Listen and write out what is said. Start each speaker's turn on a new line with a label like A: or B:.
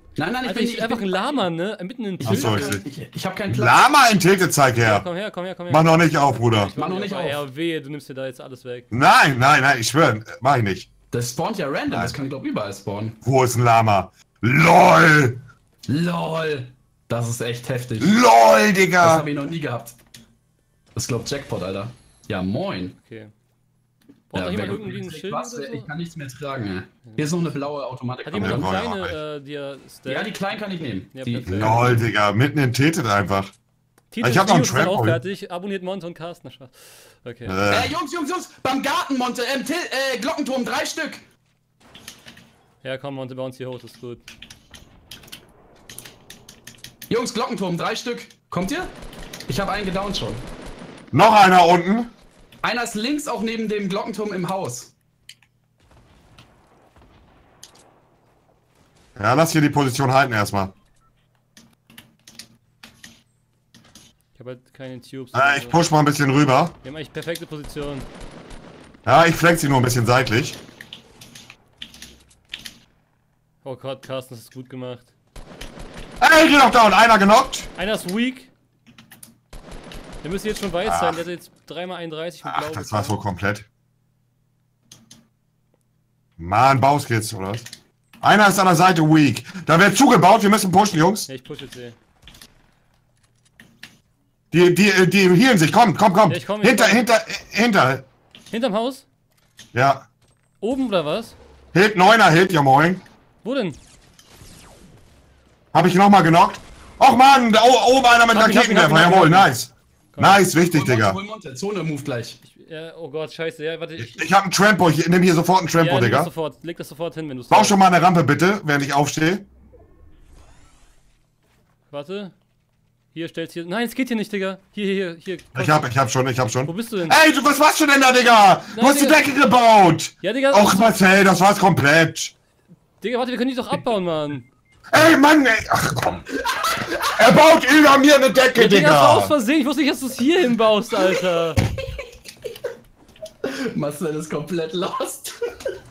A: Nein, nein, ich
B: Alter,
A: bin
B: ich bin einfach ein Lama, ne? Mitten in den
A: Ich,
C: Ach so,
B: Schild.
C: ich-
A: ich, ich habe keinen Platz.
C: Lama in Tilted, zeig
B: Ja,
C: her.
B: komm her, komm her, komm her.
C: Mach noch nicht auf, Bruder.
A: Mach noch nicht auf.
B: Ja, wehe, du nimmst dir da jetzt alles weg.
C: Nein, nein, nein, ich schwöre, mach ich nicht.
A: Das spawnt ja random. Das
C: Nein.
A: kann, glaub ich, überall spawnen.
C: Wo ist ein Lama? LOL!
A: LOL. Das ist echt heftig.
C: LOL,
A: Das
C: Digga!
A: habe ich noch nie gehabt. Das ist, glaub Jackpot, Alter. Ja, moin.
B: Okay. Braucht
A: wer-
B: jemand irgendwie ein
A: ich
B: Schild
A: was,
B: oder
A: Ich
B: so?
A: kann nichts mehr tragen, ey. Hier ist noch eine blaue Automatik.
B: Hat jemand
C: Ja,
B: eine kleine, äh, die er
A: ja, die kleinen kann ich nehmen.
B: Ja,
A: die.
C: LOL, Digga, mitten in Tilted einfach.
B: Tito
C: Ich hab noch einen
B: auch
C: Trampoline.
B: fertig. Abonniert Monte und Carsten. Okay.
C: Äh,
A: Äh, Jungs, Jungs, Jungs, beim Garten, Monte, ähm, Till, äh, Glockenturm, drei Stück.
B: Ja, komm, Monte, bei uns hier hoch, das ist gut.
A: Jungs, Glockenturm, drei Stück. Kommt ihr? Ich habe einen gedownt schon.
C: noch einer unten.
A: Einer ist links auch neben dem Glockenturm im Haus.
C: Ja, lass hier die Position halten erstmal.
B: Ich habe halt keine Tubes.
C: Äh, ich push mal ein bisschen rüber.
B: Wir haben eigentlich perfekte Position.
C: Ja, ich flex sie nur ein bisschen seitlich.
B: Oh Gott, Carsten, das ist gut gemacht.
C: Ey, geh doch down, einer genockt.
B: Einer ist weak. Der müsste jetzt schon weiß sein. Der hat jetzt 3x31 mit
C: Ach,
B: Blau.
C: das war so
B: bekommen.
C: komplett. Mann, Bauskits, oder was? Einer ist an der Seite weak. Da wird zugebaut, wir müssen pushen, Jungs.
B: Ja, ich push jetzt eh.
C: Die, die, die healen sich. Komm, komm, komm.
B: Ja, ich komm, ich
C: hinter,
B: komm.
C: hinter, hinter.
B: Hinterm Haus?
C: Ja.
B: Oben oder was?
C: Hilt, Neuner, Hilt, ja moin.
B: Wo denn?
C: Hab ich nochmal genockt? Och man, da oben einer mit
B: ich, ich,
C: Raketenwerfer.
B: ich,
C: Jawohl,
B: hab ich.
C: nice. Nice, wichtig, Digga.
A: Hol Monte, Zone move gleich.
B: Ja, oh Gott, scheiße. Ja, warte. Ich,
C: Ich hab einen Trampo. Ich nehme hier sofort einen Trampo,
B: ja,
C: Digga.
B: sofort. Leg das sofort hin, wenn du
C: Bau schon mal eine Rampe, bitte, während ich aufstehe.
B: Warte. Hier stellst hier. Nein, es geht hier nicht, Digga. Hier, hier, hier. hier.
C: Ich hab, ich hab schon, ich hab
B: Wo
C: schon.
B: bist du denn?
C: Ey, du, was machst du denn da, Digga? Du
B: Nein,
C: hast die
B: Digga.
C: Decke gebaut.
B: Ja, Digga.
C: Och, Marcel, das war's komplett.
B: Digga, warte, wir können die doch abbauen, Mann.
C: Ey, Mann, ey. Ach, komm. Er baut über mir eine Decke,
B: Digga, das war aus. Versehen. Ich wusste nicht, dass du es hier hinbaust, Alter.
A: Marcel ist komplett lost.